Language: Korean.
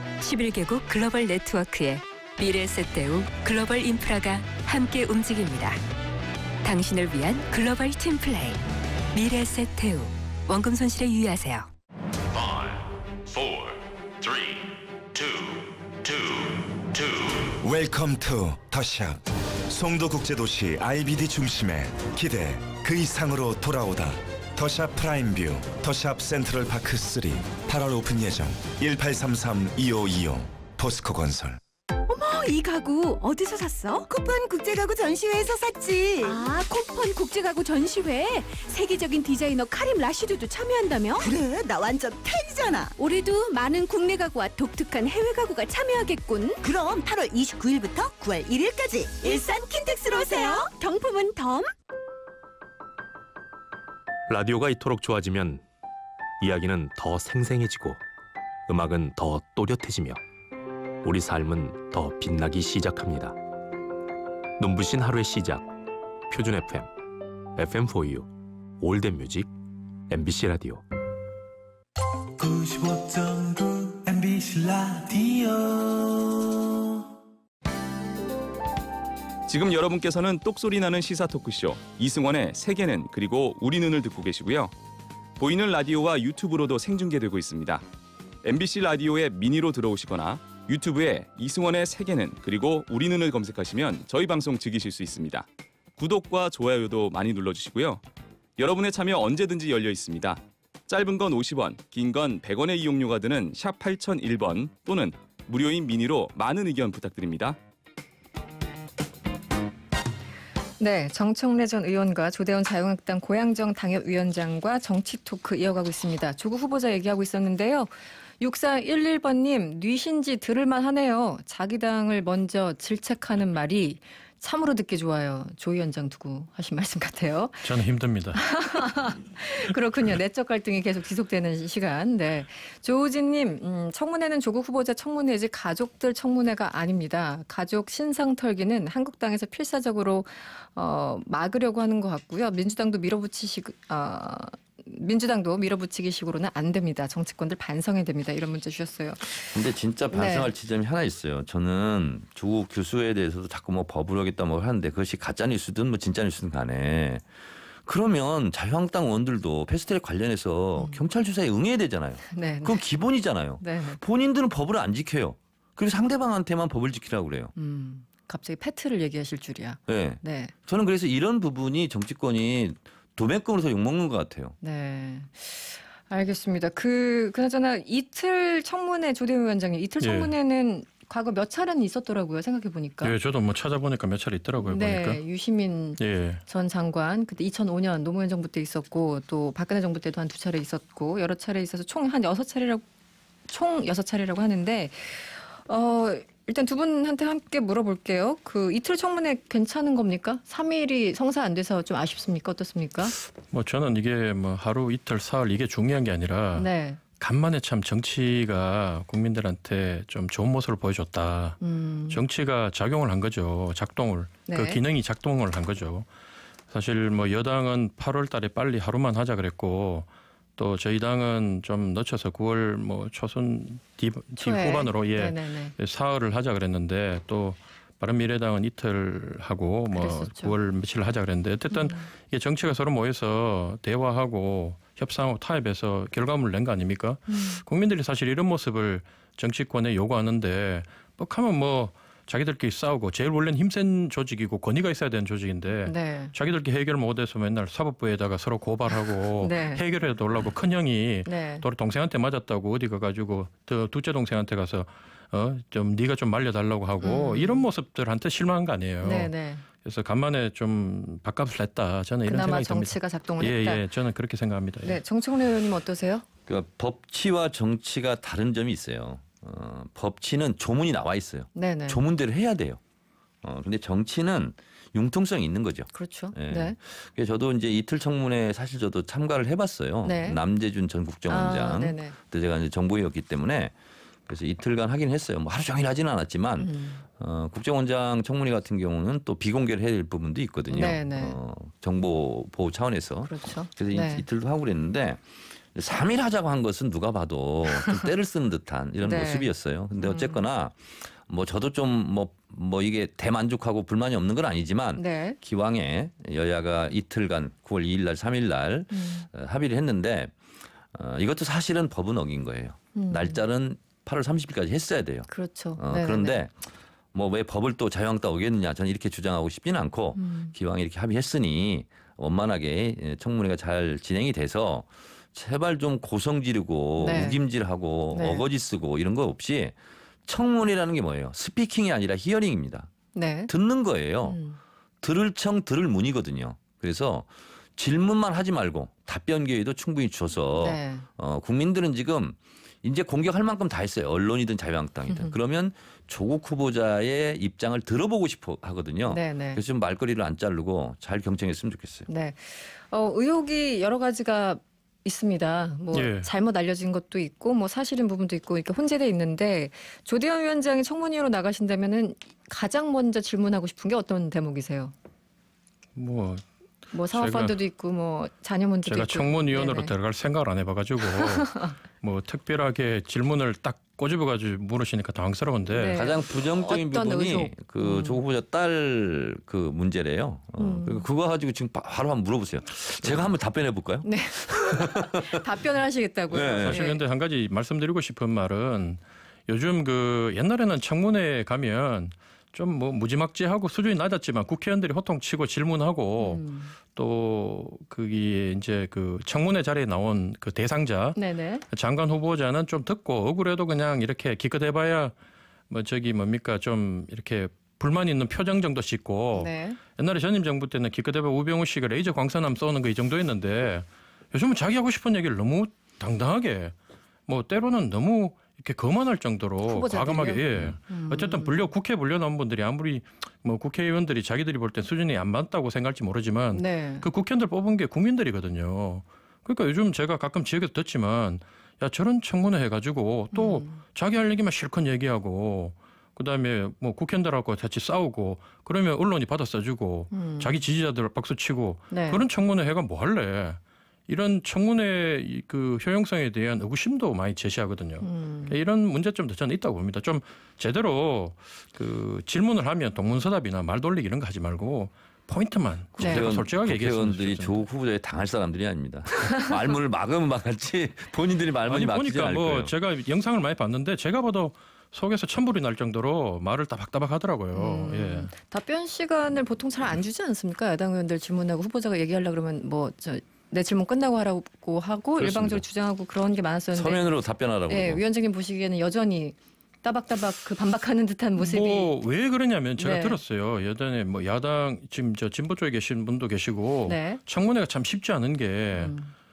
11개국 글로벌 네트워크의 미래에셋대우 글로벌 인프라가 함께 움직입니다. 당신을 위한 글로벌 팀플레이 미래에셋대우 원금 손실에 유의하세요. Five, four, three, two, two, two. 웰컴 투 더샵 송도 국제도시 IBD 중심에 기대 그 이상으로 돌아오다 더샵 프라임뷰 더샵 센트럴 파크 3 8월 오픈 예정 1833-2525 포스코 건설 이 가구 어디서 샀어? 쿠폰 국제가구 전시회에서 샀지. 아, 쿠폰 국제가구 전시회. 세계적인 디자이너 카림 라시드도 참여한다며? 그래, 나 완전 팬이잖아. 올해도 많은 국내 가구와 독특한 해외 가구가 참여하겠군. 그럼 8월 29일부터 9월 1일까지 일산 킨텍스로 오세요. 경품은 덤. 라디오가 이토록 좋아지면 이야기는 더 생생해지고 음악은 더 또렷해지며 우리 삶은 더 빛나기 시작합니다. 눈부신 하루의 시작 표준 FM FM4U 올댓 뮤직 MBC 라디오 95.9 MBC 라디오 지금 여러분께서는 똑소리 나는 시사 토크쇼 이승원의 세계는 그리고 우리 눈을 듣고 계시고요. 보이는 라디오와 유튜브로도 생중계되고 있습니다. MBC 라디오의 미니로 들어오시거나 유튜브에 이승원의 세계는 그리고 우리 눈을 검색하시면 저희 방송 즐기실 수 있습니다. 구독과 좋아요도 많이 눌러주시고요. 여러분의 참여 언제든지 열려 있습니다. 짧은 건 50원, 긴 건 100원의 이용료가 드는 샵 8001번 또는 무료인 미니로 많은 의견 부탁드립니다. 네, 정청래 전 의원과 조대원 자유한국당 고양정 당협위원장과 정치 토크 이어가고 있습니다. 조국 후보자 얘기하고 있었는데요. 6411번님, 뉘신지 들을만 하네요. 자기 당을 먼저 질책하는 말이 참으로 듣기 좋아요. 조 위원장 두고 하신 말씀 같아요. 저는 힘듭니다. 그렇군요. 내적 갈등이 계속 지속되는 시간. 네. 조우진님, 음, 청문회는 조국 후보자 청문회지 가족들 청문회가 아닙니다. 가족 신상 털기는 한국당에서 필사적으로 어, 막으려고 하는 것 같고요. 민주당도 밀어붙이시, 어, 민주당도 밀어붙이기 식으로는 안 됩니다. 정치권들 반성해야 됩니다. 이런 문자 주셨어요. 근데 진짜 반성할 네. 지점이 하나 있어요. 저는 조국 교수에 대해서도 자꾸 뭐 법을 하겠다 뭐 하는데 그것이 가짜 뉴스든 뭐 진짜 뉴스든 간에 그러면 자유한국당 의원들도 패스트트랙 관련해서 경찰 조사에 응해야 되잖아요. 네. 그건 기본이잖아요. 네. 본인들은 법을 안 지켜요. 그리고 상대방한테만 법을 지키라고 그래요. 음, 갑자기 패트를 얘기하실 줄이야. 네. 네. 저는 그래서 이런 부분이 정치권이 도매금으로 더 욕먹는 것 같아요. 네. 알겠습니다. 그 그나저나 이틀 청문회 조대원 위원장님 이틀 예. 청문회는 과거 몇 차례는 있었더라고요. 생각해 보니까. 예, 저도 뭐 찾아보니까 몇 차례 있더라고요. 네, 보니까. 유시민 예. 전 장관 그때 2005년 노무현 정부 때 있었고 또 박근혜 정부 때도 한 두 차례 있었고 여러 차례 있어서 총 한 여섯 차례라고 총 여섯 차례라고 하는데 어 일단 두 분한테 함께 물어볼게요. 그 이틀 청문회 괜찮은 겁니까? 3일이 성사 안 돼서 좀 아쉽습니까? 어떻습니까? 뭐 저는 이게 뭐 하루 이틀 사흘 이게 중요한 게 아니라 네. 간만에 참 정치가 국민들한테 좀 좋은 모습을 보여줬다. 음. 정치가 작용을 한 거죠. 작동을 네. 그 기능이 작동을 한 거죠. 사실 뭐 여당은 8월 달에 빨리 하루만 하자 그랬고 또 저희 당은 좀 늦춰서 9월 뭐 초순 뒤, 뒤. 후반으로 예 네네네. 사흘을 하자 그랬는데 또 바른미래당은 이틀 하고 뭐 그랬었죠. 음. 9월 며칠 하자 그랬는데 어쨌든 이게 정치가 서로 모여서 대화하고 협상하고 타협해서 결과물을 낸 거 아닙니까? 음. 국민들이 사실 이런 모습을 정치권에 요구하는데 뻑하면 뭐 자기들끼리 싸우고 제일 원래는 힘센 조직이고 권위가 있어야 되는 조직인데 네. 자기들끼리 해결 못해서 맨날 사법부에다가 서로 고발하고 네. 해결해 달라고 큰 형이 네. 또 동생한테 맞았다고 어디 가가지고 또 둘째 동생한테 가서 어좀 네가 좀 말려달라고 하고 음. 이런 모습들한테 실망한 거 아니에요. 네네. 그래서 간만에 좀 밥값을 냈다. 저는 이런 그나마 생각이 듭니다. 정치가 작동을 예, 했다. 예, 저는 그렇게 생각합니다. 예. 네, 정청래 의원님 어떠세요? 그러니까 법치와 정치가 다른 점이 있어요. 어, 법치는 조문이 나와 있어요. 네네. 조문대로 해야 돼요. 어, 근데 정치는 융통성이 있는 거죠. 그렇죠. 예. 네. 그래서 저도 이제 이틀 청문회 사실 저도 참가를 해봤어요. 네. 남재준 전 국정원장 아, 네네. 그때 제가 이제 정보위였기 때문에 그래서 이틀간 하긴 했어요. 뭐 하루 종일 하지는 않았지만 음. 어, 국정원장 청문회 같은 경우는 또 비공개를 해야 될 부분도 있거든요. 네, 네. 어, 정보 보호 차원에서. 그렇죠. 그래서 네. 이, 이틀도 하고 그랬는데 3일 하자고 한 것은 누가 봐도 좀 때를 쓰는 듯한 이런 네. 모습이었어요. 근데 음. 어쨌거나 뭐 저도 좀뭐뭐 이게 대만족하고 불만이 없는 건 아니지만 네. 기왕에 여야가 이틀간 9월 2일 날 3일 날 음. 어, 합의를 했는데 어, 이것도 사실은 법은 어긴 거예요. 음. 날짜는 8월 30일까지 했어야 돼요. 그렇죠. 어, 네네네. 그런데 뭐 왜 법을 또 자유한국당 오겠느냐 저는 이렇게 주장하고 싶지는 않고 음. 기왕 이렇게 합의했으니 원만하게 예, 청문회가 잘 진행이 돼서 제발 좀 고성 지르고 네. 우김질하고 네. 어거지 쓰고 이런 거 없이 청문회라는 게 뭐예요? 스피킹이 아니라 히어링입니다. 네. 듣는 거예요. 음. 들을 청 들을 문이거든요. 그래서 질문만 하지 말고 답변 기회도 충분히 줘서 네. 어, 국민들은 지금 이제 공격할 만큼 다 했어요. 언론이든 자유한국당이든. 그러면 조국 후보자의 입장을 들어보고 싶어 하거든요. 네네. 그래서 좀 말거리를 안 자르고 잘 경청했으면 좋겠어요. 네. 어, 의혹이 여러 가지가 있습니다. 뭐 예. 잘못 알려진 것도 있고 뭐 사실인 부분도 있고 이렇게 혼재돼 있는데 조대현 위원장이 청문회로 나가신다면은 가장 먼저 질문하고 싶은 게 어떤 대목이세요? 뭐 뭐 사업 제가- 펀드도 있고 뭐 자녀 문제도 제가 있고. 청문위원으로 네네. 들어갈 생각을 안 해봐가지고 뭐 특별하게 질문을 딱 꼬집어가지고 물으시니까 당황스러운데 네. 가장 부정적인 부분이 의혹? 그 음. 조국 후보자 딸 그 문제래요. 어, 음. 그리고 그거 가지고 지금 바- 바로 한번 물어보세요. 제가 한번 답변해 볼까요? 네. 답변을 하시겠다고요. 네. 사실 근데 한 가지 말씀드리고 싶은 말은 요즘 그 옛날에는 청문회 가면 좀 뭐 무지막지하고 수준이 낮았지만 국회의원들이 호통 치고 질문하고 음. 또 그게 이제 그 청문회 자리에 나온 그 대상자 네네. 장관 후보자는 좀 듣고 억울해도 그냥 이렇게 기껏 해봐야 뭐 저기 뭡니까 좀 이렇게 불만 있는 표정 정도 짓고 네. 옛날에 전임 정부 때는 기껏 해봐 우병우 씨가 레이저 광선함 쏘는 거 이 정도였는데 요즘은 자기 하고 싶은 얘기를 너무 당당하게 뭐 때로는 너무 이렇게 거만할 정도로 후보자들이요? 과감하게 예. 음. 어쨌든 불려 국회 불려 나온 분들이 아무리 뭐 국회의원들이 자기들이 볼 때 수준이 안 맞다고 생각할지 모르지만 네. 그 국회의원들 뽑은 게 국민들이거든요. 그러니까 요즘 제가 가끔 지역에서 듣지만 야 저런 청문회 해가지고 또 음. 자기 할 얘기만 실컷 얘기하고 그다음에 뭐 국회의원들하고 같이 싸우고 그러면 언론이 받아 써주고 음. 자기 지지자들 박수 치고 네. 그런 청문회 해가 뭐 할래? 이런 청문회 이- 그 효용성에 대한 의구심도 많이 제시하거든요. 음. 이런 문제점도 저는 있다고 봅니다. 좀 제대로 그 질문을 하면 동문서답이나 말 돌리기 이런 거 하지 말고 포인트만 네. 제대로 솔직하게 좋겠습니다. 조국 후보자에 당할 사람들이 아닙니다. 말문을 막으면 막았지 본인들이 말문이 막히지 보니까 않을 뭐 거예요. 제가 영상을 많이 봤는데 제가 봐도 속에서 천불이 날 정도로 말을 따박따박 하더라고요. 음. 예. 답변 시간을 보통 잘 안 주지 않습니까? 야당 의원들 질문하고 후보자가 얘기하려 그러면 뭐 저 내 질문 끝나고 하라고 하고 그렇습니다. 일방적으로 주장하고 그런 게 많았었는데 서면으로 답변하라고. 예, 그러고. 위원장님 보시기에는 여전히 따박따박 그 반박하는 듯한 모습이 뭐 왜 그러냐면 제가 네. 들었어요. 예전에 뭐 야당 지금 저 진보 쪽에 계신 분도 계시고 네. 청문회가 참 쉽지 않은 게 음.